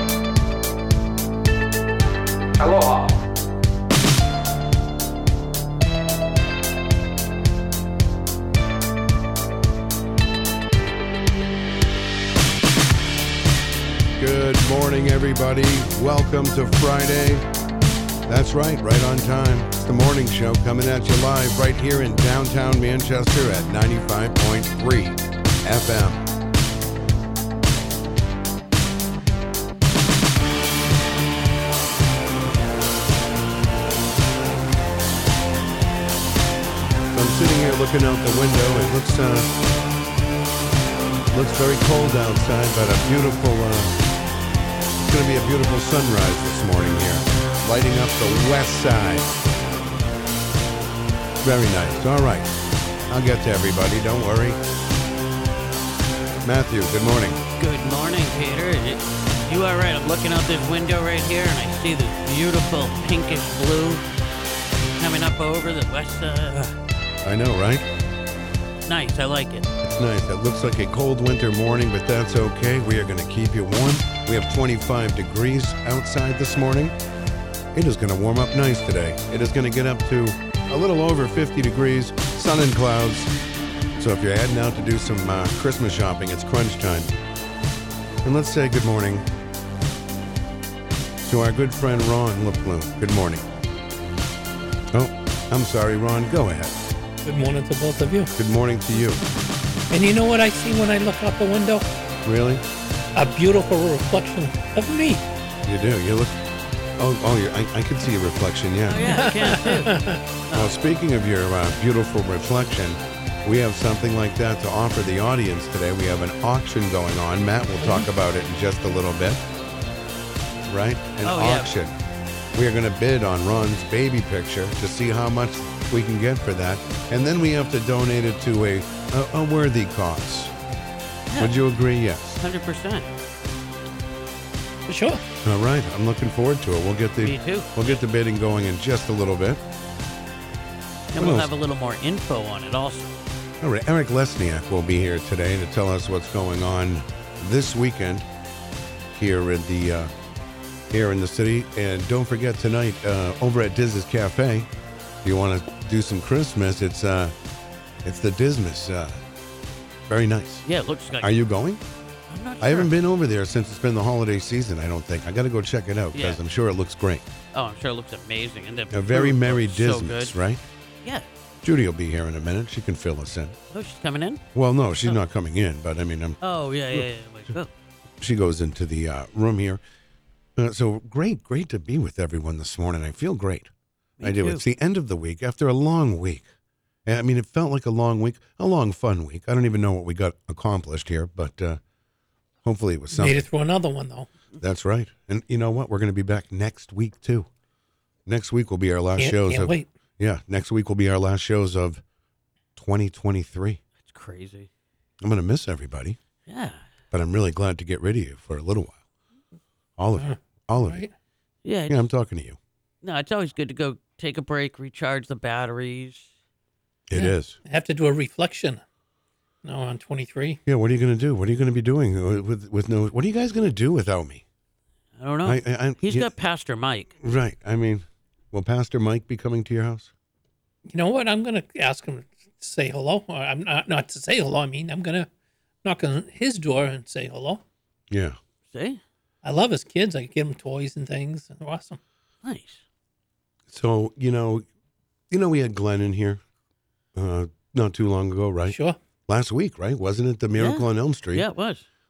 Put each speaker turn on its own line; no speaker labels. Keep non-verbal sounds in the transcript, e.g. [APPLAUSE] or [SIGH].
Aloha.
Good morning, everybody. Welcome to Friday. That's right, right on time. It's the morning show coming at you live right here in downtown Manchester at 95.3 FM. So I'm sitting here looking out the window. It looks uh, Looks very cold outside, but a beautiful. Uh, it's going to be a beautiful sunrise this morning here, lighting up the west side. Very nice. All right, I'll get to everybody. Don't worry. Matthew, good morning.
Good morning, Peter. Y- You are right. I'm looking out this window right here, and I see this beautiful pinkish blue coming up over the west side.
I know, right?
Nice. I like it.
It's nice. It looks like a cold winter morning, but that's okay. We are going to keep you warm. We have 25 degrees outside this morning. It is going to warm up nice today. It is going to get up to a little over 50 degrees, sun and clouds. So if you're heading out to do some uh, Christmas shopping, it's crunch time. And let's say good morning to our good friend Ron LaPlume. Good morning. Oh, I'm sorry, Ron. Go ahead.
Good morning to both of you.
Good morning to you.
And you know what I see when I look out the window?
Really?
A beautiful reflection of me.
You do. You look. Oh, oh, you I, I can see your reflection. Yeah.
Oh, Yeah, I can too.
[LAUGHS]
Well, speaking of your uh, beautiful reflection, we have something like that to offer the audience today. We have an auction going on. Matt will talk
Mm-hmm.
about it in just a little bit. Right? An
Oh, yeah.
auction. We are going to bid on Ron's baby picture to see how much we can get for that, and then we have to donate it to a a, a worthy cause. Would you agree? Yes.
100%.
For sure.
All right, I'm looking forward to it. We'll get the
Me too.
we'll get the bidding going in just a little bit.
And
What
we'll
else?
have a little more info on it also.
All right, Eric Lesniak will be here today to tell us what's going on this weekend here at the uh, here in the city. And don't forget tonight uh, over at Diz's Cafe, if you want to do some Christmas, it's uh, it's the Dismas. Uh, very nice.
Yeah, it looks like.
Are you going?
I'm not
I haven't
sure.
been over there since it's been the holiday season. I don't think I got to go check it out because
Yeah.
I'm sure it looks great.
Oh, I'm sure it looks amazing. And the
A very
food
merry
looks so
Dismas,
good.
right?
Yeah.
Judy will be here in a minute. She can fill us in.
Oh, she's coming in?
Well, no, she's not coming in, but I mean, I'm
Oh, yeah, yeah, yeah. I'm like, oh.
she goes into the uh, room here. Uh, so great, great to be with everyone this morning. I feel great.
Me
I do.
too.
It's the end of the week after a long week. And, I mean, it felt like a long week, a long fun week. I don't even know what we got accomplished here, but uh, hopefully it was
Made
something.
it through another one though.
That's right. And you know what? We're going to be back next week too. Next week will be our last
Can't-
shows.
can't
of,
wait.
Yeah, next week will be our last shows of 2023.
It's crazy.
I'm going to miss everybody,
Yeah.
but I'm really glad to get rid of you for a little while. All of you, all of you.
Right?
Uh-huh. Yeah.
Yeah, I'm talking to you.
No, it's always good to go take a break, recharge the batteries.
It is.
Yeah.
yeah.
I have to do a reflection. No, on twenty three.
what are you going to do? What are you going to be doing with with no? What are you guys going to do without me?
I don't know.
I- I- I-
He's
yeah.
got Pastor Mike.
Right. I mean, will Pastor Mike be coming to your house?
You know what? I'm gonna ask him to say hello. Or I'm not not to say hello, I mean I'm gonna knock on his door and say hello.
Yeah.
See?
I love his kids. I give him toys and things. They're awesome.
Nice.
So you know, you know, we had Glenn in here, uh, not too long ago, right?
Sure.
Last week, right? Wasn't it the Miracle
Yeah.
on Elm Street?
Yeah, it was.